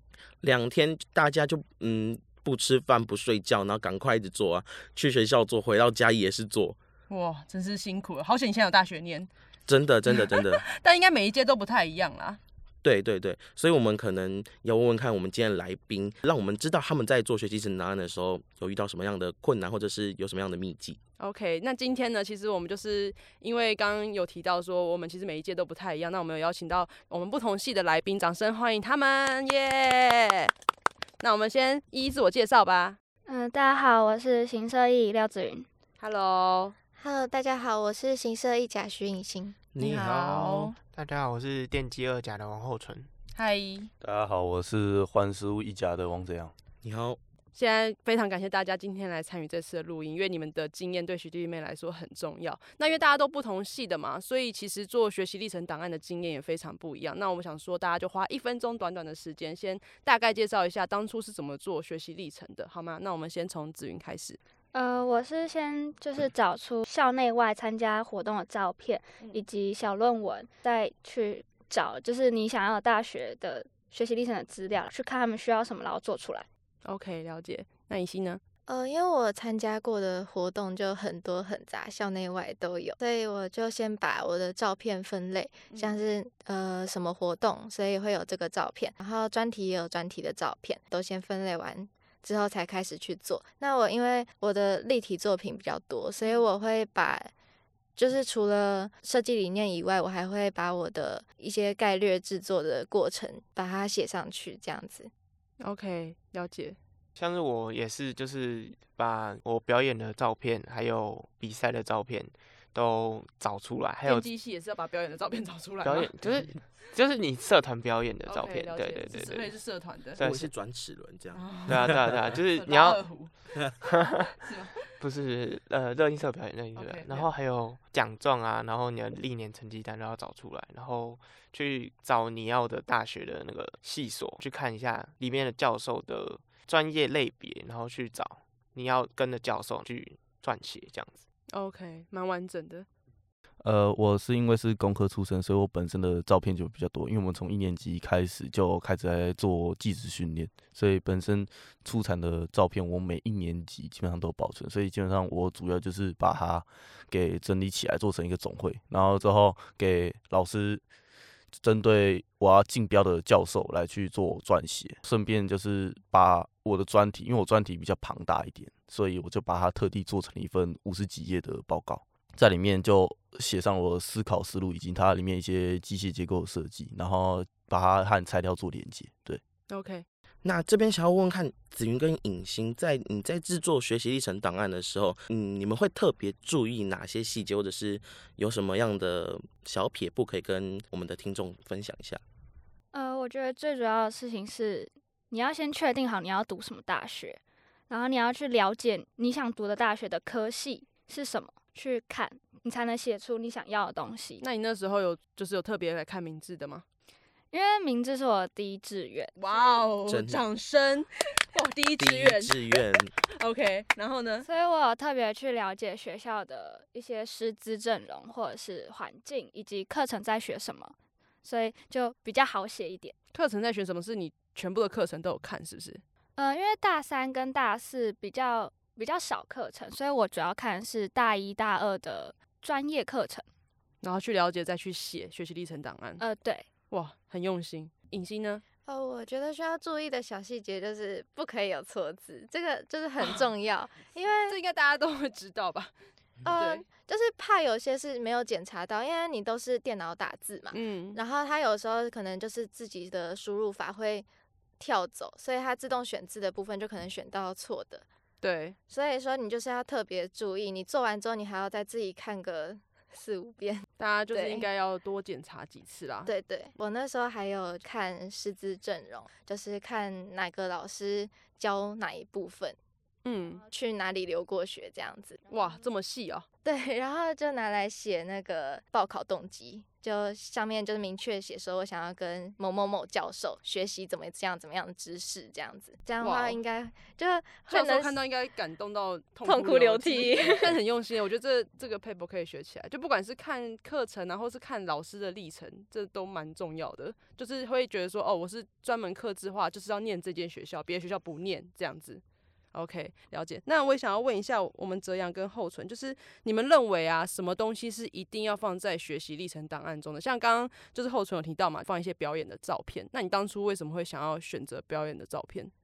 两天大家就嗯不吃饭不睡觉，然后赶快一直做啊，去学校做，回到家也是做，哇，真是辛苦了。好险你现在有大学念，真的真的真 的，但应该每一届都不太一样啦。对对对，所以我们可能要问问看我们今天的来宾，让我们知道他们在做学习成档案的时候有遇到什么样的困难，或者是有什么样的秘籍。 OK，那今天呢，其实我们就是因为刚刚有提到说，我们其实每一届都不太一样，那我们有邀请到我们不同系的来宾，掌声欢迎他们，耶、那我们先一一自我介绍吧。嗯、大家好，我是行社艺廖子云。 Hello， Hello，大家好，我是行社一甲徐颖欣。你好，大家好，我是电机二甲的王厚纯。嗨，大家好，我是欢师傅一家的王子阳。你好，现在非常感谢大家今天来参与这次的录音，因为你们的经验对学弟妹来说很重要。那因为大家都不同系的嘛，所以其实做学习历程档案的经验也非常不一样。那我们想说，大家就花一分钟短短的时间，先大概介绍一下当初是怎么做学习历程的，好吗？那我们先从紫云开始。呃，我是先就是找出校内外参加活动的照片以及小论文，再去找就是你想要的大学的学习历程的资料，去看他们需要什么，然后做出来。 OK，了解。那以西呢？呃，因为我参加过的活动就很多很杂，校内外都有，所以我就先把我的照片分类，像是呃什么活动，所以会有这个照片，然后专题也有专题的照片，都先分类完之后才开始去做。那我因为我的立体作品比较多，所以我会把就是除了设计理念以外，我还会把我的一些概略制作的过程把它写上去，这样子。 OK，了解。像是我也是，就是把我表演的照片，还有比赛的照片都找出来，还有电机系也是要把表演的照片找出来吗。表演，就是就是你社团表演的 OK，照片，了对解对是对所以对是，社团的。对我是是转齿轮这样。哦对啊对啊对 啊，就是你拉要二胡 不是呃热映社表演热映社表 OK，演，然了后还有奖状啊，然后你的历年成绩单都要找出来，然后去找你要的大学的那个系所去看一下里面的教授的专业类别，然后去找你要跟的教授去撰写这样子。 OK，蛮完整的。呃，我是因为是工科出身，所以我本身的照片就比较多。因为我们从一年级开始就开始在做技职训练，所以本身出产的照片我每一年级基本上都有保存，所以基本上我主要就是把它给整理起来，做成一个总会，然后之后给老师针对我要竞标的教授来去做撰写，顺便就是把我的专题，因为我专题比较庞大一点，所以我就把它特地做成了一份五十几页的报告。在里面就写上我的思考思路以及它里面一些机械结构的设计，然后把它和材料做连接。对， OK，那这边想要问问看，紫云跟影星在你在制作学习历程档案的时候，嗯，你们会特别注意哪些细节，或者是有什么样的小撇步可以跟我们的听众分享一下？呃，我觉得最主要的事情是，你要先确定好你要读什么大学，然后你要去了解你想读的大学的科系是什么，去看，你才能写出你想要的东西。那你那时候有就是有特别来看名字的吗？因为名字是我的第一志愿，哇哦真的掌声！哦，第一第志一愿志愿，OK，然后呢？所以我有特别去了解学校的一些师资阵容，或者是环境，以及课程在学什么，所以就比较好写一点。课程在选什么？是你全部的课程都有看，是不是？呃，因为大三跟大四比较比较少课程，所以我主要看的是大一、大二的专业课程。然后去了解，再去写学习历程档案。呃，对，哇，很用心。影星呢？哦，我觉得需要注意的小细节就是不可以有错字，这个就是很重要，因为这应该大家都会知道吧？呃对，就是怕有些是没有检查到，因为你都是电脑打字嘛，嗯，然后它有时候可能就是自己的输入法会跳走，所以它自动选字的部分就可能选到错的。对，所以说你就是要特别注意，你做完之后你还要再自己看个 四五遍。大家就是对应该要多检查几次啦。，对对，我那时候还有看师资阵容，就是看哪个老师教哪一部分，嗯，去哪里留过学这样子。哇，这么细哦、 对，然后就拿来写那个报考动机，就上面就是明确写说我想要跟某某某教授学习怎么这样怎么样的知识，这样子，这样的哇哦话应该就教会授能看到应该感动到痛痛哭哭流流涕涕，但很用心。我觉得这这个 paper 可以学起来，就不管是看课程啊，然后是看老师的历程，这都蛮重要的。就是会觉得说，哦，我是专门克制化，就是要念这间学校，别的学校不念这样子。OK，了解。那我也想要问一下，我们哲阳跟后存，就是你们认为啊，什么东西是一定要放在学习历程档案中的？像刚刚就是后存有提到嘛，放一些表演的照片。那你当初为什么会想要选择表演的照片？